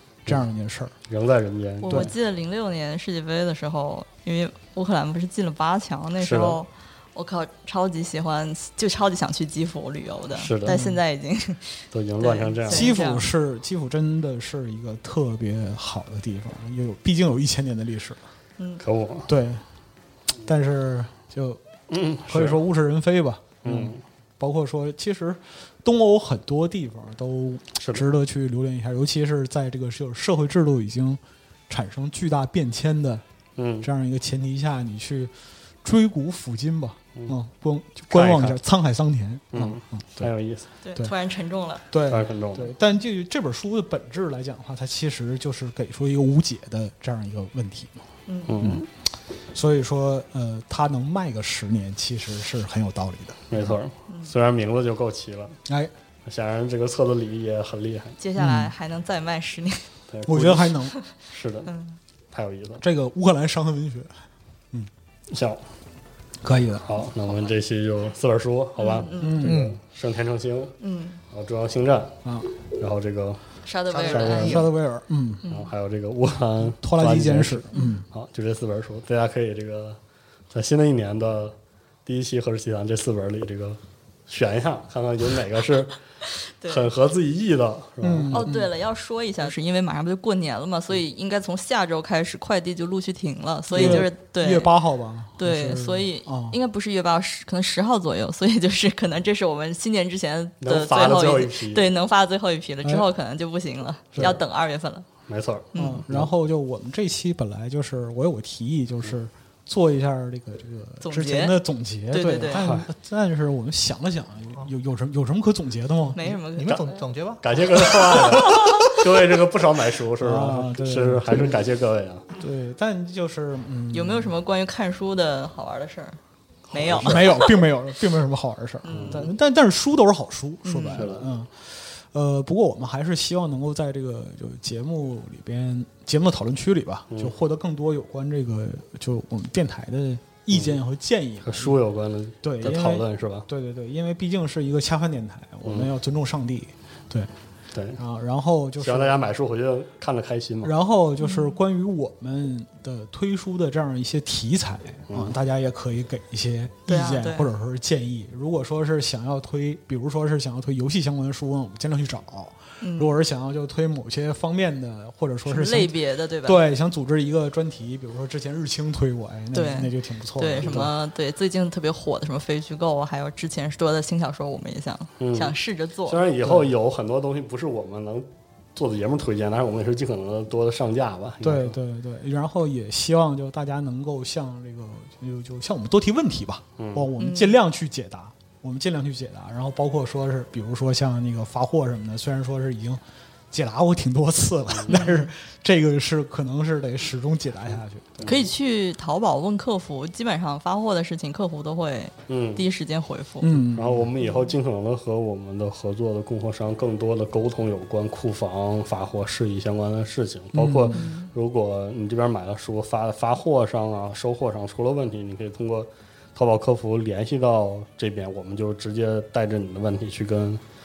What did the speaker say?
这样一件事儿。仍在人间，我对我记得零六年世界杯的时候，因为乌克兰不是进了八强，那是时的候我靠，超级喜欢，就超级想去基辅旅游的。是的嗯但现在 已经都已经乱成这样了，对基这辅样是基辅，真的是一个特别好的地方，也有毕竟有一千年的历史。可恶，对，但是就嗯，可以是说，物是人非吧。嗯，包括说，其实东欧很多地方都是的，值得去留恋一下，尤其是在这个社社会制度已经产生巨大变迁的嗯，这样一个前提下，你去追古抚今吧，嗯嗯，观观望一下看一沧海桑田，嗯哎嗯嗯，很对有意思，对对突然沉重了。非常对沉重，对，但就这本书的本质来讲的话，它其实就是给出一个无解的这样一个问题嘛，嗯，所以说，呃，它能卖个十年，其实是很有道理的，没错，嗯虽然名字就够齐了，哎，显然这个册子里也很厉害，接下来还能再卖十年，对我觉得还嗯能， 是的，太有意思了，这个乌克兰伤痕文学笑。可以的，好，那我们这期就四本书，好吧？嗯，这个《圣田正兴》，嗯，然后《中央星战》啊，然后这个，沙特维尔沙特维的尔暗沙影。德维尔，嗯，然后还有这个《乌克兰拖拉机简简史，嗯，好，就这四本书，大家可以这个在新的一年的第一期《何氏奇谈》这四本里这个选一下，看看有哪个 是对很合自己意的，是嗯吧？哦，对了，要说一下，是因为马上不就过年了嘛，所以应该从下周开始快递就陆续停了，所以就是对一月八号吧，还对，是所以啊应该不是月报十，可能十号左右，所以就是可能这是我们新年之前能的发的最后后一一批对，能发的最后一批了，哎之后可能就不行了，要等二月份了。没错儿，嗯，然后就我们这期本来就是我有个提议，就是做一下这个这个总之结前的总结，对对对但但是我们想了想，有有什么有什么可总结的吗？没什么可，你们总总结吧，感谢各位厚爱的各位这个不少买书是吧啊？对是还是感谢各位啊，对，但就是嗯，有没有什么关于看书的好玩的事儿？没有，啊没有，并没有，并没有什么好玩的事儿。但但但是书都是好书，说白嗯是了的，嗯。呃，不过我们还是希望能够在这个就节目嗯里边，节目的讨论区里吧，就获得更多有关这个就我们电台的意见和建议。嗯和书有关的对的因为讨论是吧？对对对，因为毕竟是一个恰饭电台，我嗯们要尊重上帝。对对，啊，然后就是希望大家买书回去看着开心嘛。然后就是关于我们的推书的这样一些题材啊、大家也可以给一些意对啊见对或者说是建议。如果说是想要推，比如说是想要推游戏相关的书，那我们尽量去找；如果是想要就推某些方面的，或者说是想嗯类别的对吧？对想组织一个专题，比如说之前日清推过，哎，那对那就挺不错的。对，什么对最近特别火的什么非虚构啊，还有之前说的轻小说，我们也想、想试着做虽。然以后有很多东西不是我们能做的节目推荐，但是我们也是尽可能的多上架吧。应该对说，对对，然后也希望就大家能够像这个就就像我们多提问题吧，我我们尽量去解答，我们尽量去解答，然后包括说是比如说像那个发货什么的，虽然说是已经解答过挺多次了，但是这个是可能是得始终解答下去。可以去淘宝问客服，基本上发货的事情客服都会嗯第。一时间回复。嗯然后我们以后尽可能的和我们的合作的供货商更多的沟通有关库房发货事宜相关的事情，包括如果你这边买了书发发货上啊、收货上出了问题，你可以通过淘宝客服联系到这边，我们就直接带着你的问题去跟